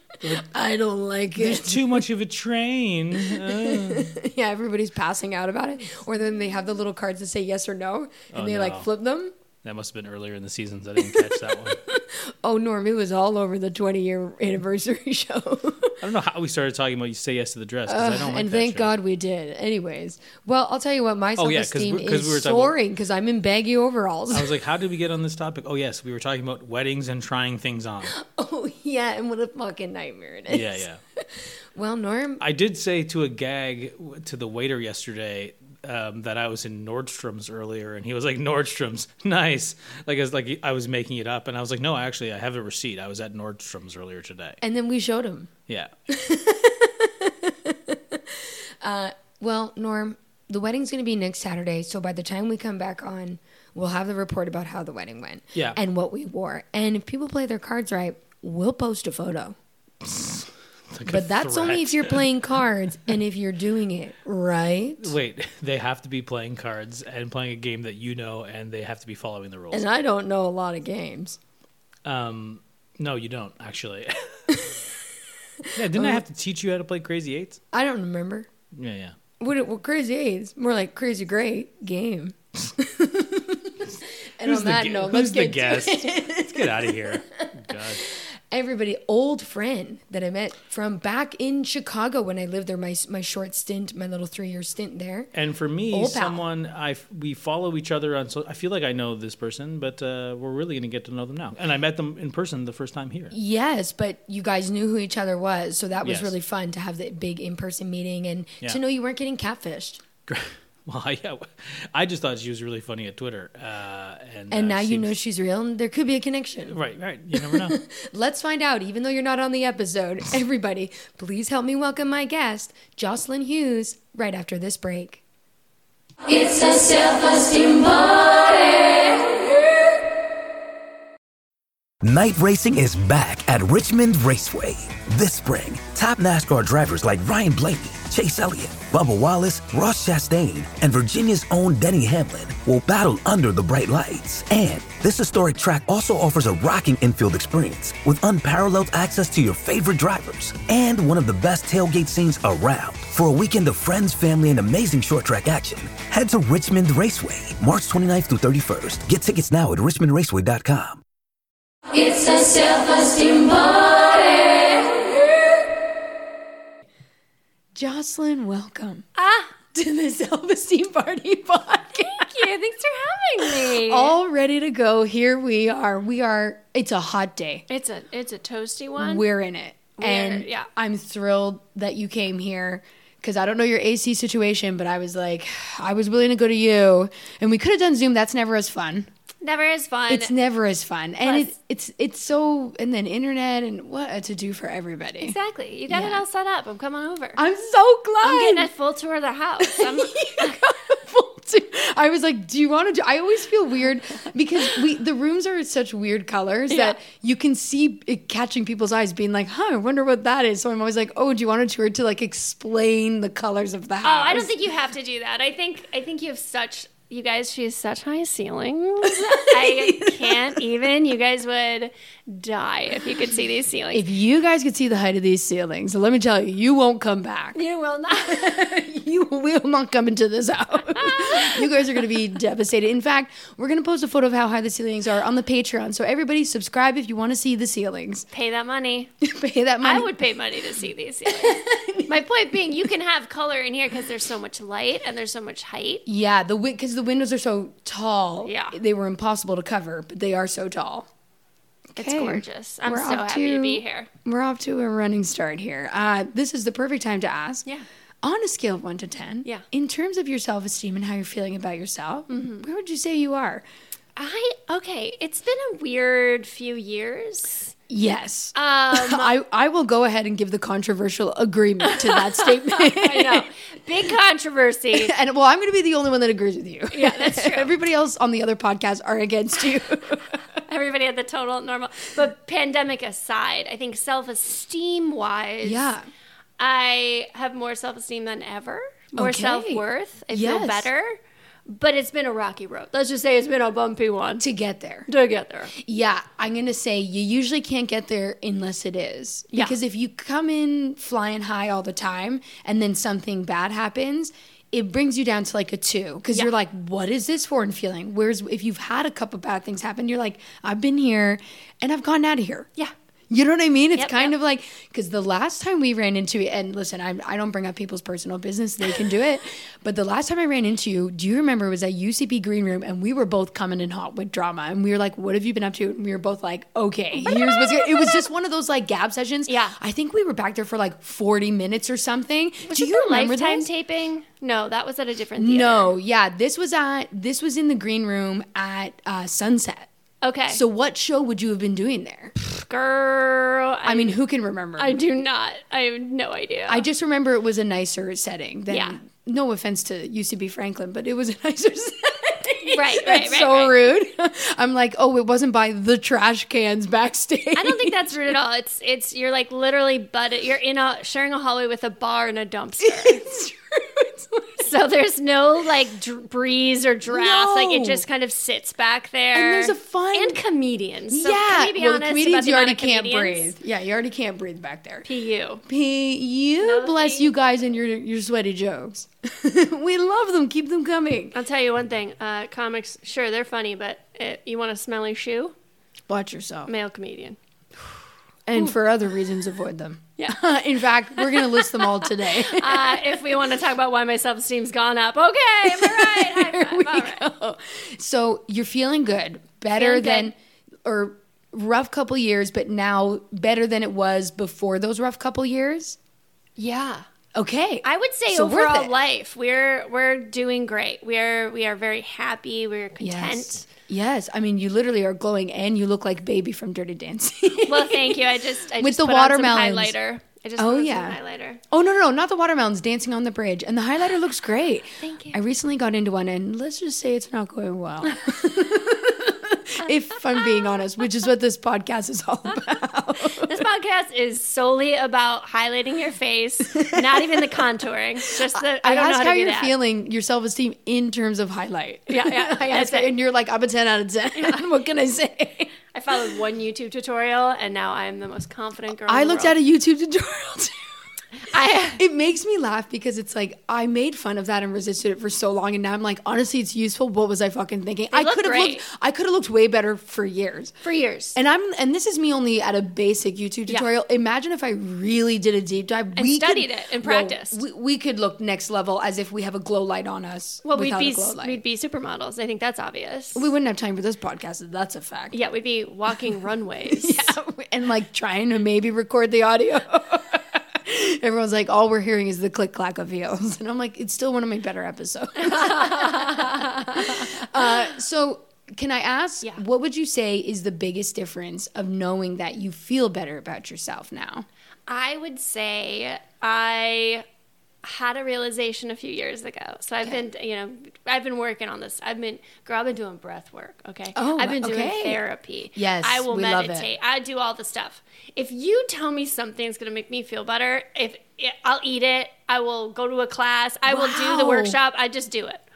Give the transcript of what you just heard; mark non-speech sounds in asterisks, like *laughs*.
*laughs* I don't like it. There's too much of a train. *laughs* Uh. Yeah, everybody's passing out about it. Or then they have the little cards that say yes or no, and Oh, they like flip them. That must have been earlier in the seasons. I didn't catch that one. *laughs* Oh, Norm, it was all over the 20 year anniversary *laughs* show. I don't know how we started talking about you say yes to the dress because I don't like and thank show. God we did. Anyways, well, I'll tell you what, my Oh, self yeah, 'cause esteem we- 'cause is we were soaring because I'm in baggy overalls. I was like, *laughs* how did we get on this topic? Oh yes, we were talking about weddings and trying things on. oh, yeah, and what a fucking nightmare it is. Yeah, yeah. *laughs* Well, Norm, I did say to a gag to the waiter yesterday um, that I was in Nordstrom's earlier, and he was like, "Nordstrom's, *laughs* nice." Like as like I was making it up, and I was like, "No, actually, I have a receipt. I was at Nordstrom's earlier today." and then we showed him. Yeah, *laughs* Well, Norm, the wedding's going to be next Saturday. So by the time we come back on, we'll have the report about how the wedding went. Yeah. And what we wore. And if people play their cards right, we'll post a photo. *laughs* Like But that's only if you're playing *laughs* cards and if you're doing it right. Wait, they have to be playing cards and playing a game that you know, and they have to be following the rules. And I don't know a lot of games. Um, no, you don't actually. *laughs* yeah, didn't I have to teach you how to play Crazy Eights? I don't remember. Yeah, yeah. What, what crazy eights? More like crazy great game. *laughs* and Who's on that note, let's get guest? Let's get out of here. Everybody old friend that I met from back in Chicago when I lived there my my short stint my little 3 year stint there And for me, Old pal. someone I we follow each other on. So I feel like I know this person, but uh, we're really going to get to know them now. And I met them in person the first time here. Yes, but you guys knew who each other was, so that was Yes. really fun to have the big in-person meeting and Yeah. to know you weren't getting catfished. *laughs* *laughs* Well, yeah, I just thought she was really funny at Twitter, uh, and And uh, now you know she's real and there could be a connection. Right, right. You never know. *laughs* Let's find out even though you're not on the episode. *laughs* Everybody, please help me welcome my guest, Jocelyn Hughes, right after this break. It's a self-esteem party. Night racing is back at Richmond Raceway. This spring, top NASCAR drivers like Ryan Blaney, Chase Elliott, Bubba Wallace, Ross Chastain, and Virginia's own Denny Hamlin will battle under the bright lights. And this historic track also offers a rocking infield experience with unparalleled access to your favorite drivers and one of the best tailgate scenes around. For a weekend of friends, family, and amazing short track action, head to Richmond Raceway, March 29th through 31st. Get tickets now at richmondraceway.com. It's a self-esteem party. Jocelyn, welcome Ah, to the Self Esteem Party podcast. thank you. Thanks for having me. *laughs* All ready to go. Here we are. We are, it's a hot day. it's a it's a toasty one. We're in it. We're- and yeah. I'm thrilled that you came here because I don't know your AC situation, but I was like, *sighs* I was willing to go to you. And we could have done Zoom. That's never as fun. Never as fun. It's never as fun. And Plus- it, it's it's so, and then internet and what a to do for everybody. exactly. You got it all set up. I'm coming over. I'm so glad. I'm getting a full tour of the house. *laughs* I'm, I was like, "Do you want to do?" I always feel weird because we the rooms are such weird colors Yeah. that you can see it catching people's eyes, being like, "Huh, I wonder what that is." So I'm always like, "Oh, do you want a tour to like explain the colors of the house?" oh. I don't think you have to do that. I think I think you have such. You guys, she has such high ceilings. *laughs* I can't even. You guys would die if you could see these ceilings. If you guys could see the height of these ceilings, let me tell you, you won't come back. you will not. *laughs* you will not come into this house. *laughs* you guys are going to be devastated. In fact, we're going to post a photo of how high the ceilings are on the Patreon. So everybody, subscribe if you want to see the ceilings. Pay that money. Pay that money. I would pay money to see these ceilings. My point being, you can have color in here because there's so much light and there's so much height. Yeah, the because the windows are so tall. Yeah. they were impossible to cover, but they are so tall. It's Okay. gorgeous. I'm We're so happy to to- be here. We're off to a running start here. Uh, this is the perfect time to ask. Yeah. On a scale of one to ten, Yeah. in terms of your self esteem and how you're feeling about yourself, where would you say you are? I okay. It's been a weird few years. Yes. Um, *laughs* I, I will go ahead and give the controversial agreement to that statement. *laughs* I know. Big controversy. *laughs* And well, I'm going to be the only one that agrees with you. Yeah, that's true. Everybody else on the other podcast are against you. Everybody at the total normal. But pandemic aside, I think self esteem wise, Yeah. I have more self esteem than ever. More Okay. self worth. I Yes. feel better. But it's been a rocky road. Let's just say it's been a bumpy one to get there. to get there. Yeah, I'm gonna say you usually can't get there unless it is. Yeah. Because if you come in flying high all the time and then something bad happens, it brings you down to like a two. Because Yeah. you're like, what is this foreign feeling? Whereas if you've had a couple of bad things happen, you're like, I've been here and I've gotten out of here. Yeah. You know what I mean? It's Yep, kind yep. of like because the last time we ran into it, and listen, I, I don't bring up people's personal business; they can do it. *laughs* but the last time I ran into you, do you remember? It was at UCB Green Room, and we were both coming in hot with drama, and we were like, "What have you been up to?" And we were both like, "Okay, here's what's good." It was just one of those like gab sessions. Yeah. I think we were back there for like forty minutes or something. Was do you the remember lifetime this? taping? No, that was at a different theater. No, yeah, this was at this was in the Green Room at uh, Sunset. Okay. So what show would you have been doing there? girl, I, I mean, who can remember? I do not. I have no idea. I just remember it was a nicer setting than Yeah. no offense to UCB Franklin, but it was a *laughs* nicer setting. Right, right, That's right, so right. rude. *laughs* I'm like, oh, it wasn't by the trash cans backstage. I don't think that's rude at *laughs* all. It's it's you're like literally but You're in a sharing a hallway with a bar and a dumpster. it's true. *laughs* So there's no like dr- breeze or draft. Like it just kind of sits back there. And there's a fun- and comedians. So yeah, can we be well, honest comedians you already can't comedians? breathe. Yeah, you already can't breathe back there. Pu. P, you No, bless you guys and your your sweaty jokes. *laughs* we love them. Keep them coming. I'll tell you one thing. Uh, comics, sure, they're funny, but uh you want a smelly shoe? Watch yourself. Male comedian. And for other reasons, avoid them. Yeah. *laughs* In fact, we're gonna list them all today. *laughs* Uh, if we want to talk about why my self esteem's gone up, okay, am I right? *laughs* High right. So you're feeling good, better Feeling than, good. or rough couple years, but now better than it was before those rough couple years. Yeah. Okay, I would say So overall life, we're we're doing great. We're we are very happy. We're content. yes, yes. I mean, you literally are glowing, and you look like baby from Dirty Dancing. Well, thank you. I *laughs* just I With just the put on some highlighter. I just Oh, yeah. highlighter. Oh no, no, no, not the watermelons dancing on the bridge. And the highlighter *gasps* looks great. Thank you. I recently got into one and let's just say it's not going well. *laughs* *laughs* if I'm being honest, which is what this podcast is all about. This podcast is solely about highlighting your face, not even the contouring. Just the I, I, don't know ask how, how, to do you're that. feeling, your self esteem in terms of highlight. Yeah, yeah, I *laughs* ask it. and you're like, I'm a 10 out of 10. *laughs* what can I say? I followed one YouTube tutorial, and now I'm the most confident girl. I looked at a YouTube tutorial too. I *laughs* It makes me laugh because it's like I made fun of that and resisted it for so long, and now I'm like, honestly, it's useful. What was I fucking thinking? I could have looked. I could have looked way better for years. for years. And I'm and this is me only at a basic YouTube Yeah. tutorial. Imagine if I really did a deep dive And studied it and practiced. we, we could look next level as if we have a glow light on us. well, we'd be a glow light. we'd be supermodels. I think that's obvious. we wouldn't have time for this podcast. That's a fact. yeah, we'd be walking *laughs* runways. Yeah, and like trying to maybe record the audio. *laughs* *laughs* Everyone's like, all we're hearing is the click clack of heels, *laughs* and I'm like, it's still one of my better episodes. *laughs* uh, so, can I ask, Yeah. what would you say is the biggest difference of knowing that you feel better about yourself now? I would say I had a realization a few years ago. So I've been, you know, I've been working on this. I've been, girl, I've been doing breath work. Okay. Oh, I've been doing okay. therapy. Yes, I will we love it. meditate. I do all the stuff. If you tell me something's going to make me feel better, if I'll eat it, I will go to a class, I will do the workshop. I just do it.